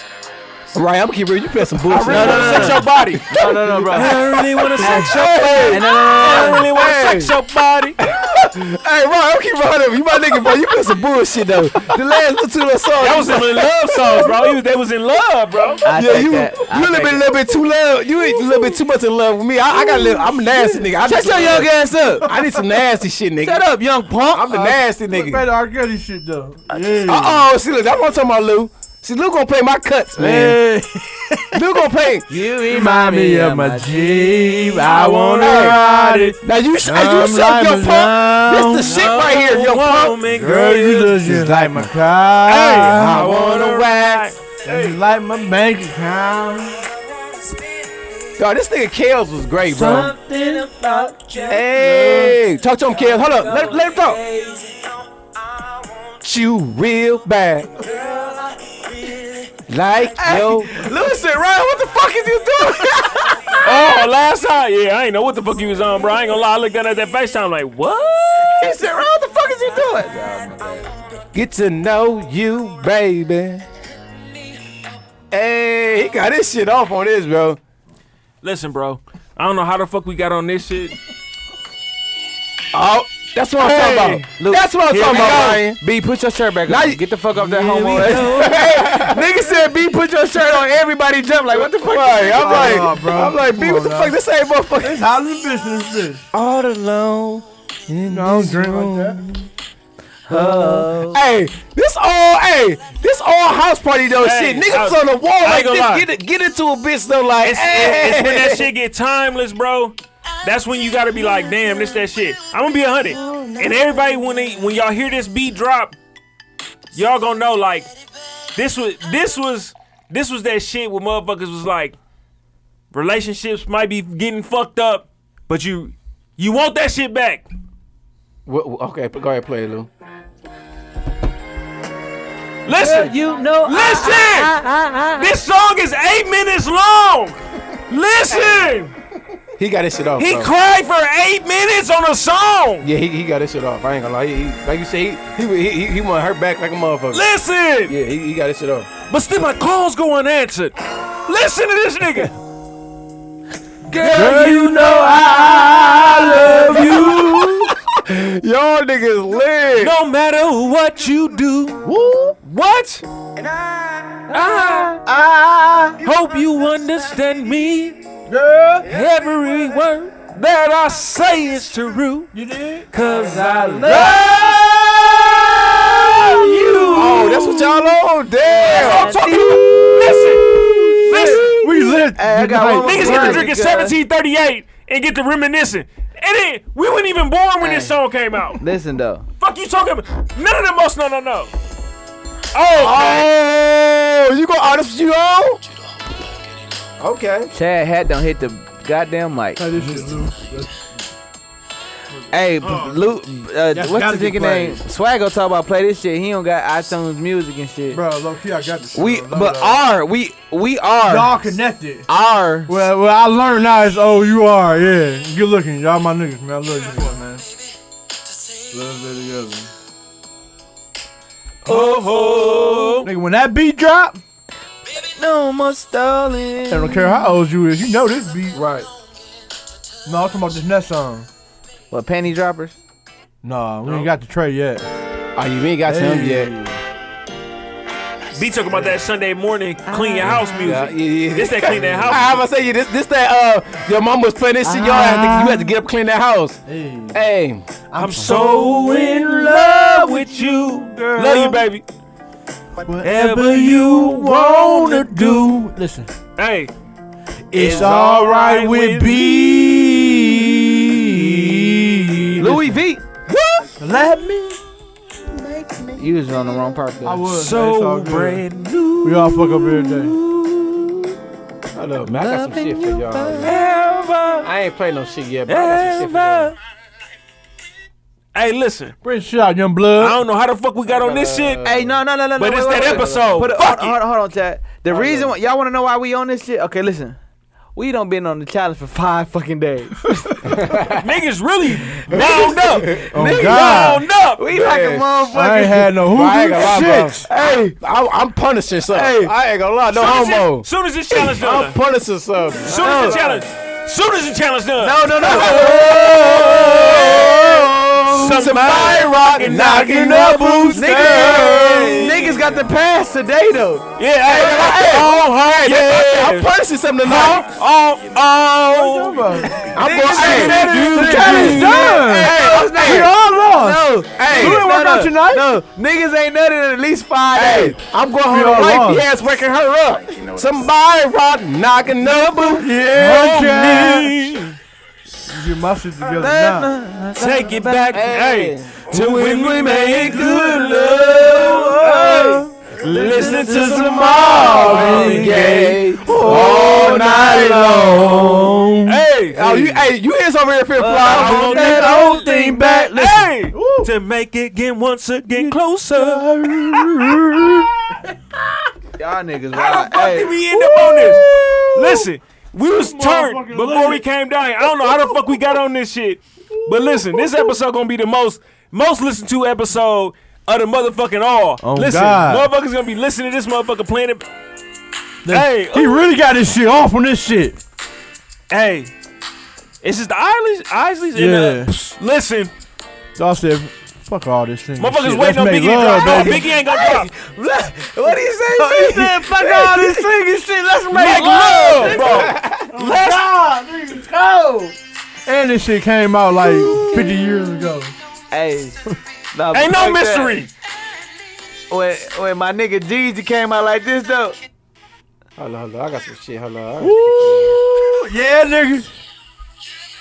Right, I'm gonna keep reading. You play some bullshit. I really wanna sex your body. no, no, no, bro. I really wanna sex your Hey, Oh, I really wanna sex your body. Hey, Ron, don't keep Ron up. You my nigga, bro. You been some bullshit though. The last two of us songs. That was them in love songs, bro. He was- They was in love, bro. I yeah, take you that. I you really take been that. a little bit too love. You ain't a little bit too much in love with me. I, I got a little. I'm a nasty nigga. I need Shut some- your young ass up. I need some nasty shit, nigga. Shut up, young punk. Uh, I'm the nasty nigga. Better R. Kelly shit though. Uh oh, see, look, that's what I'm talking about, Lou. See, Lou gonna play my cuts, man. Hey, Lou gonna play. You remind remind me of my Jeep. I wanna ride it. Now you, sh- you I'm suck your lying punk. down. This the shit right here, yo punk. Girl, you look just like my car. I wanna ride. You like my bank account. Yo, this nigga Kales was great, bro. Hey, talk to him, Kels. Hold up, let, let him talk. You real bad, like yo. Listen, Ryan, what the fuck is you doing? Oh, last time, yeah, I ain't know what the fuck you was on, bro. I ain't gonna lie, I looked down at that FaceTime like, what? He said, Ryan, what the fuck is you doing? Get to know you, baby. Hey, he got his shit off on this, bro. Listen, bro, I don't know how the fuck we got on this shit. Oh, that's what I'm talking Hey, about. That's what I'm Here talking we about, go. Ryan. B, put your shirt back Now on. you- Get the fuck off that homo. Nigga said, B, put your shirt on. Everybody jump. Like, what the fuck? Right, I'm Oh, like, bro. I'm like, B, Come what on the now. fuck? This ain't motherfucking. How the business this? All alone. No, I don't drink like that. Hey, this all, hey, this all house party though Hey, shit. Niggas I- on the wall ain't like gonna this. lie. Get, it, get into a bitch though, like, It's, hey. it's when that shit get timeless, bro. That's when you gotta be like, damn, this that shit. I'm gonna be a hundred, and everybody when they when y'all hear this beat drop, y'all gonna know like this was this was this was that shit where motherfuckers was like, relationships might be getting fucked up, but you you want that shit back. Okay, go ahead, play it, Lou. Listen, You know, listen. this song is eight minutes long. Listen, He got his shit off. he bro. cried for eight minutes on a song. Yeah, he, he got his shit off. I ain't gonna lie. He, he- like you say, he he he, he want her back like a motherfucker. Listen, Yeah, he, he got his shit off. but still my calls go unanswered. Listen to this nigga. Girl, you know I love you. Y'all niggas lit. No matter what you do, what? I, Ah, hope you understand me. Every word that I say is true. You did? Cause I love you. Oh, that's what y'all on. Damn. I'm talking about. Listen, listen. We lit. I got tonight. one more Niggas get to Right, drinking 1738 because- and get to reminiscing. And then we weren't even born when this song came out. Listen though. Fuck you talking about? None of them most no no no. Oh, Oh, you gonna honest you on? Okay. Chad hat don't hit the goddamn mic. This shit, Lou. Hey, oh, Luke, uh, That's what's gotta the be nigga played. name? Swaggo talk about play this shit. He don't got iTunes music and shit. Bro, low key, I got this. shit we, on low, but though. are we? We are. y'all connected. Are. Well, well, I learned now it's oh you are, yeah. Good looking, y'all my niggas, man. I love you, niggas, man. Love it together. Oh, nigga, when that beat drop, No more I stalling. don't care how old you is, you know this beat. Right. No, I'm talking about this next song. What panty droppers? Nah, we ain't got the tray yet. Oh, you ain't got him yet. B talking about that Sunday morning clean your house music. Yeah, yeah, yeah. This that clean that house. I have to say you this this that uh your mom was playing this shit. Y'all had to, you had to get up clean that house. Hey, Hey, I'm so in love with you, girl. love you, baby. whatever you wanna do, listen, Hey, it's alright with B. Louis V. Let me. You was on the wrong part. though. I was so Oh, brand new. We all fuck up every day. Hold up, man. I got some shit for y'all. man. Ever, I ain't playing no shit yet, but I got some shit for y'all. ever. Hey, listen. Bring shit out, young I blood. don't know how the fuck we got on this shit, Hey, no, no, no, no. but no, it's wait, that wait, wait. episode. Put it, Fuck hold, it. hold, hold on, Chad. The reason why, y'all want to know why we on this shit? Okay, listen. We done been on the challenge for five fucking days. Niggas really wound up. Oh, Niggas God. wound up. we like a I ain't motherfucker. had no I ain't hoodoo gonna lie, bro. shit. Hey, I, I'm punishing something. Hey. I ain't gonna lie, no Soon as it- homo. Soon as this challenge I'm done. punishing something. Soon as the challenge. Soon as the challenge done. No, no, no. something some about it. fire rock and knocking the boots down. Niggas got the pass today though. Yeah, hey, hey, Oh, hey, Yeah. I'm purchasing something tonight. oh, oh. I'm going to Hey, that is- do the job is done. Hey, hey, all lost. No, Hey. you didn't work No, no, out tonight. No, niggas ain't nothing in at least five Hey, days. I'm going home all to wrong. wife your ass waking her up. Somebody rock knocking the boots. Yeah, Get my shit together Nah, now. nah, nah, Take it nah, back, nah. hey. To when we make good love. love. Listen to some Marvin Gaye all night long. Hey, Uh, oh, you, hey, you hear this over here, Fit Fly? I want that old thing back. Hey, to make it get once again closer. Y'all niggas, How wild. the fuck Hey. did we end up on this? Listen, we was turned before we came down. I don't know how the fuck we got on this shit. But listen, this episode gonna be the most most listened to episode of the motherfucking all. Oh, listen, God. motherfuckers gonna be listening to this motherfucker playing it. Hey, He really got his shit off on this shit. hey. It's just the Isleys, Isleys in Yeah. the. Listen, Y'all said, fuck all this thing. motherfuckers waiting on Biggie to drop. No, Biggie ain't gonna drop. What do you say? He said, "Fuck all this singing shit. Let's make, Make love, bro. go." And this shit came out like 50 years ago. Hey, nah, Ain't no fuck that. mystery. When when my nigga Jeezy came out like this though, Hold on, hold on. I got some shit. Hold on. Yeah, nigga.